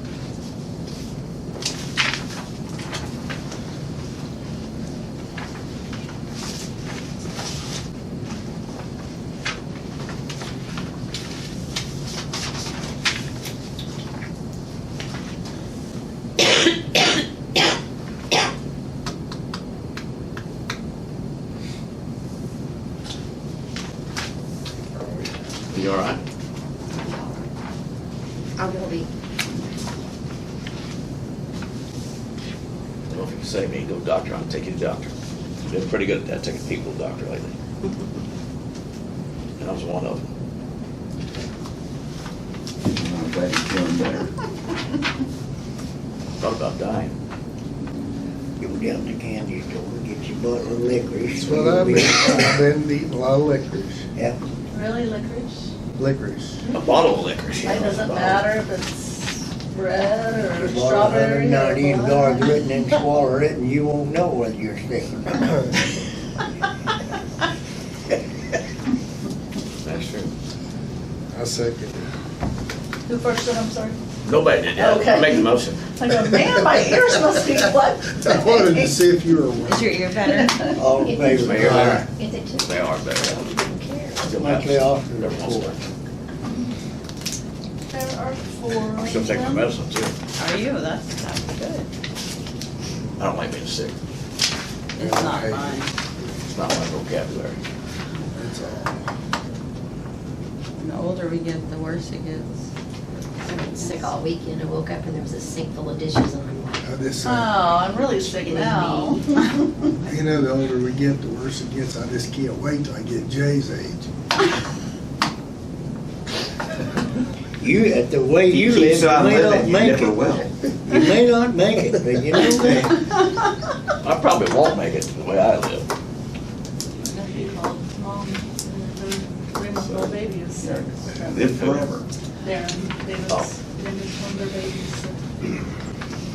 You all right? I will be. Well, if you say me, go doctor, I'll take you to doctor. Been pretty good at that, taking people to doctor lately. And I was one of them. I'm glad he's feeling better. Thought about dying. You go down to the candy store, get your bottle of licorice. That's what I've been, I've been eating a lot of licorice, Yeah, Really licorice? licorice. A bottle of liquor. It doesn't matter if it's red or a bottle of hundred strawberry and or. ninety and guard banana. written and swallow it and you won't know whether you're sick or not. That's true. I second it. Who first said, I'm sorry? Nobody did that. I Okay. make the motion. I go, man, my ears must be plugged. I wanted to see if you were aware. Is your ear better? All in favor? They are, If they took. they are better. Still Monthly have- officer Never lost report. one. There are four. I'm still taking my of them. medicine too. Are you? That's, that's good. I don't like being sick. It's not Okay. mine. It's not my vocabulary. That's all. And The older we get, the worse it gets. I've been sick all weekend. I woke up and there was a sink full of dishes and I'm like, I just, Oh, uh, I'm really sick now. you know, the older we get, the worse it gets. I just can't wait till I get Jay's age. You, at the way you Keep live, you on may not living, you make never it. will. You may not make it, but you know that. I probably won't make it the way I live. I'm gonna be called mom, and their three-month-old baby is sick. Live forever. Darren, David's, David's one of their babies. sick.